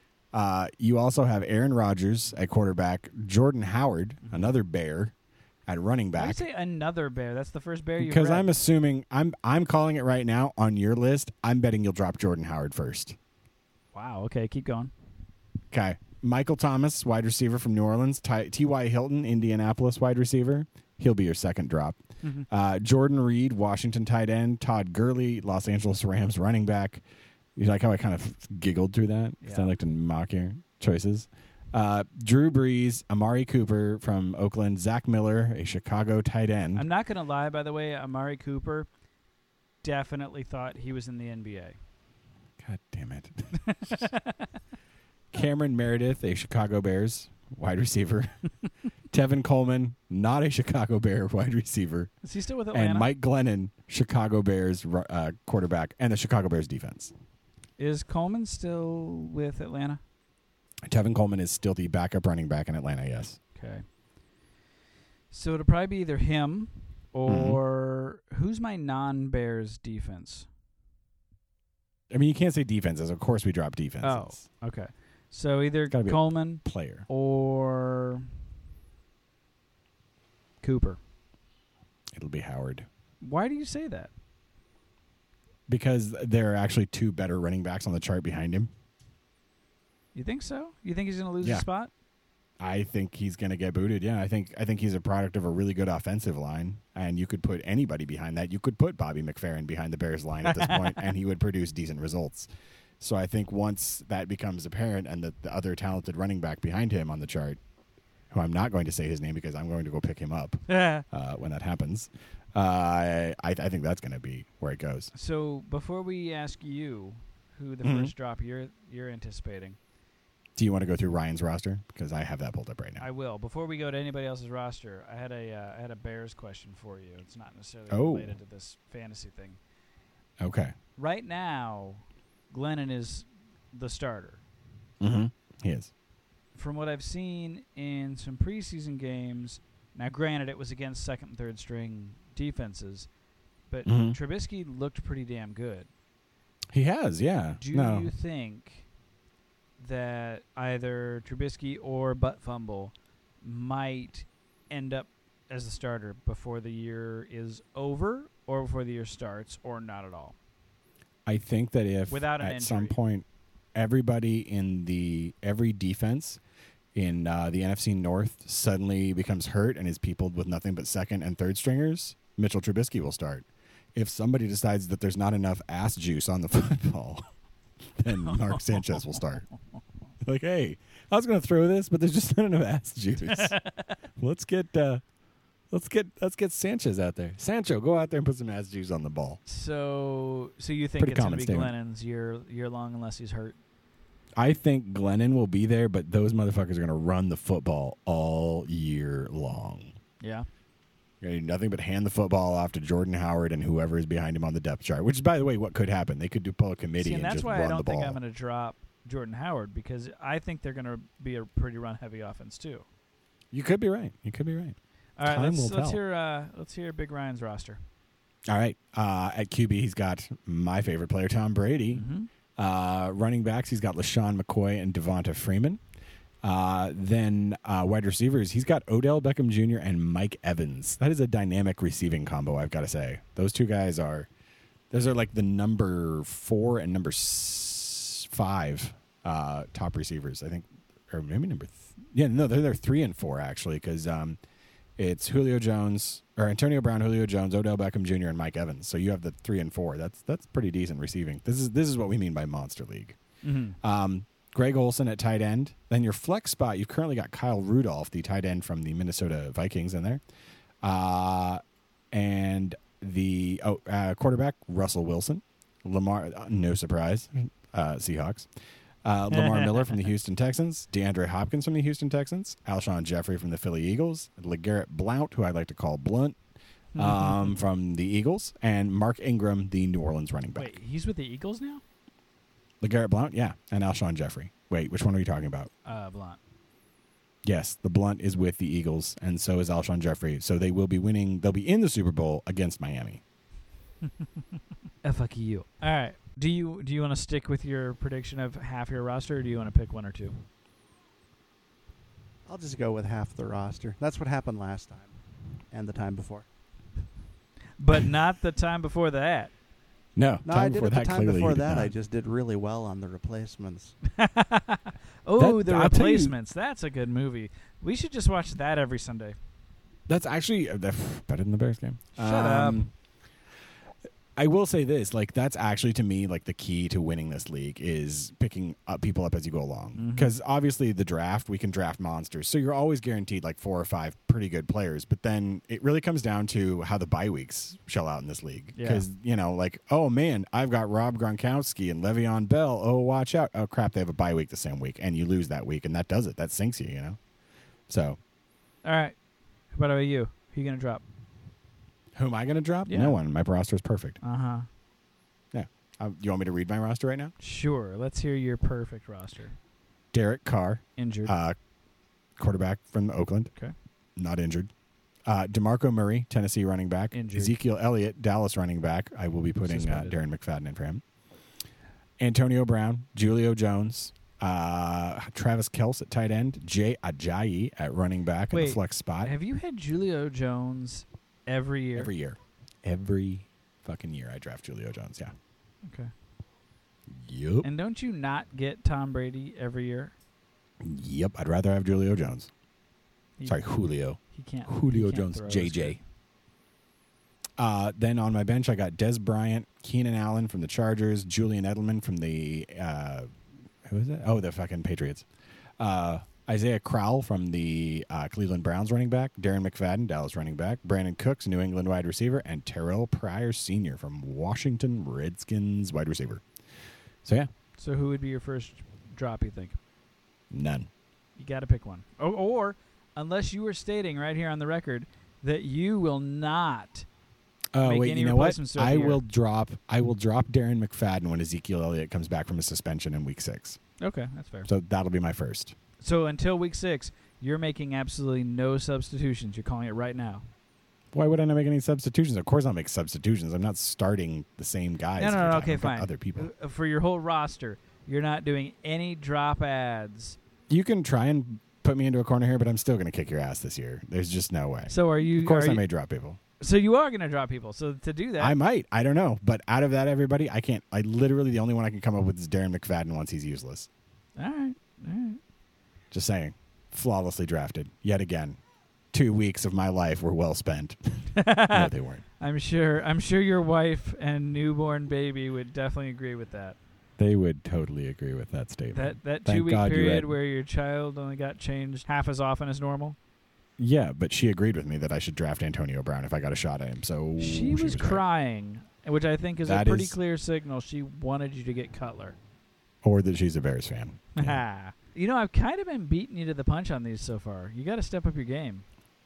Uh, you also have Aaron Rodgers at quarterback, Jordan Howard, another bear, at running I back. Mm-hmm. say another bear. That's the first bear you've Because read. I'm assuming I'm I'm calling it right now on your list. I'm betting you'll drop Jordan Howard first. Wow. Okay, keep going. Okay. Michael Thomas, wide receiver from New Orleans. Ty- T.Y. Hilton, Indianapolis wide receiver. He'll be your second drop. Mm-hmm. Uh, Jordan Reed, Washington tight end. Todd Gurley, Los Angeles Rams running back. You like how I kind of giggled through that? Because Yeah. I like to mock here. choices. Uh, Drew Brees, Amari Cooper from Oakland, Zach Miller, a Chicago tight end. I'm not going to lie, by the way, Amari Cooper definitely thought he was in the NBA. God damn it. Cameron Meredith, a Chicago Bears wide receiver. Tevin Coleman, not a Chicago Bear wide receiver. Is he still with Atlanta? And Mike Glennon, Chicago Bears ru- uh, quarterback, and the Chicago Bears defense. Is Coleman still with Atlanta? Tevin Coleman is still the backup running back in Atlanta, yes. Okay. So it'll probably be either him Mm-hmm. or who's my non Bears defense? I mean, you can't say defenses. Of course, we drop defenses. Oh, okay. So either Gotta be a- Coleman Player. or Cooper. It'll be Howard. Why do you say that? Because there are actually two better running backs on the chart behind him. You think so? You think he's going to lose Yeah. his spot? I think he's going to get booted. Yeah, I think I think he's a product of a really good offensive line, and you could put anybody behind that. You could put Bobby McFerrin behind the Bears line at this point, and he would produce decent results. So I think once that becomes apparent, and the, the other talented running back behind him on the chart, who I'm not going to say his name because I'm going to go pick him up Yeah. uh, when that happens, uh, I, I think that's going to be where it goes. So before we ask you who the Mhm. first drop you're you're anticipating, Do you want to go through Ryan's roster because I have that pulled up right now? I will. Before we go to anybody else's roster, I had a uh, I had a Bears question for you. It's not necessarily Oh. related to this fantasy thing. okay, Right now, Glennon is the starter. mm-hmm. he is. From what I've seen in some preseason games, now granted it was against second and third string defenses, but Mhm. Trubisky looked pretty damn good. He has, yeah. Do no. you think that either Trubisky or Butt Fumble might end up as the starter before the year is over, or before the year starts, or not at all? I think that if Without an at some injury. point everybody in the every defense in uh, the NFC North suddenly becomes hurt and is peopled with nothing but second and third stringers, Mitchell Trubisky will start. If somebody decides that there's not enough ass juice on the football, then Mark Sanchez will start. Like, hey, I was going to throw this, but there's just not enough ass juice. let's get, uh, let's get, let's get Sanchez out there. Sancho, go out there and put some ass juice on the ball. So, so you think Pretty it's going to common be statement. Glennon's year year long unless he's hurt? I think Glennon will be there, but those motherfuckers are going to run the football all year long. Yeah. You're going to do nothing but hand the football off to Jordan Howard and whoever is behind him on the depth chart, which is, by the way, what could happen. They could do pull a committee See, and, and that's just why run I the don't ball. think I'm going to drop Jordan Howard because I think they're going to be a pretty run heavy offense too. You could be right. You could be right. All right, Time let's, will tell. let's hear uh, let's hear Big Ryan's roster. All right. Uh, at QB, he's got my favorite player, Tom Brady. Mhm. Uh, running backs, he's got LaShawn McCoy and Devonta Freeman. Uh, then uh, wide receivers, he's got Odell Beckham Jr. and Mike Evans. That is a dynamic receiving combo, I've got to say. Those two guys are, those are like the number four and number s- five uh, top receivers, I think, or maybe number, th- yeah, no, they're, they're three and four actually, because um, it's Julio Jones or Antonio Brown, Julio Jones, Odell Beckham Jr., and Mike Evans. So you have the three and four. That's that's pretty decent receiving. This is this is what we mean by monster league. Mm-hmm. Um, Greg Olson at tight end. Then your flex spot, you've currently got Kyle Rudolph, the tight end from the Minnesota Vikings, in there, uh, and the oh, uh, quarterback Russell Wilson, Lamar. uh, No surprise, uh, Seahawks. Uh, Lamar Miller from the Houston Texans, DeAndre Hopkins from the Houston Texans, Alshon Jeffrey from the Philly Eagles, LeGarrette Blount, who I like to call Blunt, um, from the Eagles, and Mark Ingram, the New Orleans running back. Wait, he's with the Eagles now? LeGarrette Blount, yeah, and Alshon Jeffrey. Wait, which one are you talking about? Uh, Blunt. Yes, the Blunt is with the Eagles, and so is Alshon Jeffrey. So they will be winning. They'll be in the Super Bowl against Miami. Ah, fuck you. All right. Do you do you want to stick with your prediction of half your roster, or do you want to pick one or two? I'll just go with half the roster. That's what happened last time and the time before. But not the time before that. No, No, time I did before it the that. time clearly before he did that. I not. just did really well on the replacements. oh, That- the I'll tell you- replacements. That's a good movie. We should just watch that every Sunday. That's actually uh, that's better than the Bears game. Shut up. I will say this, like that's actually to me like the key to winning this league is picking up people up as you go along. Because obviously the draft we can draft monsters, so you're always guaranteed like four or five pretty good players. But then it really comes down to how the bye weeks shell out in this league. Yeah. Because you know, like oh man, I've got Rob Gronkowski and Le'Veon Bell. Oh watch out! Oh crap, they have a bye week the same week, and you lose that week, and that does it. That sinks you, you know. So All right. What about you? Who you gonna drop? who am I going to drop? Yeah. No one. My roster is perfect. Uh huh. Yeah. Uh, you want me to read my roster right now? Sure. Let's hear your perfect roster. Derek Carr. Injured. uh, quarterback from Oakland. Okay. Not injured. Uh, DeMarco Murray, Tennessee running back. Injured. Ezekiel Elliott, Dallas running back. I will be putting uh, Suspended. Darren McFadden in for him. Antonio Brown, Julio Jones, uh, Travis Kelce at tight end, Jay Ajayi at running back in Wait. the flex spot. Have you had Julio Jones every year? Every year. Every fucking year I draft Julio Jones. Yeah. Okay. Yep. And don't you not get Tom Brady every year? Yep. I'd rather have Julio Jones. He, Sorry, Julio. He can't. he Julio can't Jones, throw as JJ. Uh, then on my bench, I got Des Bryant, Keenan Allen from the Chargers, Julian Edelman from the uh, who is it? Oh, the fucking Patriots. Uh, Isaiah Crowell from the uh, Cleveland Browns running back, Darren McFadden, Dallas running back, Brandon Cooks, New England wide receiver, and Terrell Pryor Sr. from Washington Redskins wide receiver. So yeah, good. So who would be your first drop? You think none. you got to pick one, o- or unless you were stating right here on the record that you will not. Oh Make wait, any you know what? replacements so I here. will drop. I will drop Darren McFadden when Ezekiel Elliott comes back from his suspension in Week Six. Okay, that's fair. So that'll be my first. So until week six, you're making absolutely no substitutions. You're calling it right now. Why would I not make any substitutions? Of course, I'll make substitutions. I'm not starting the same guys. no, every no, no. time. Okay, I've got fine. Other people. Uh, for your whole roster, you're not doing any drop ads. You can try and put me into a corner here, but I'm still going to kick your ass this year. There's just no way. So are you? of course, are I you- may drop people. So you are going to drop people. So to do that, I might. I don't know. But out of that, everybody, I can't. I literally the only one I can come up with is Darren McFadden once he's useless. all right, all right. Just saying, flawlessly drafted yet again. Two weeks of my life were well spent. Ah. no, they weren't. I'm sure. I'm sure your wife and newborn baby would definitely agree with that. They would totally agree with that statement. That that Thank two week God you period had- where your child only got changed half as often as normal. Yeah, but she agreed with me that I should draft Antonio Brown if I got a shot at him. So she was, right. crying, which I think is That a pretty is- clear signal she wanted you to get Cutler. or that she's a Bears fan. Yeah. you know, I've kind of been beating you to the punch on these so far. You got to step up your game.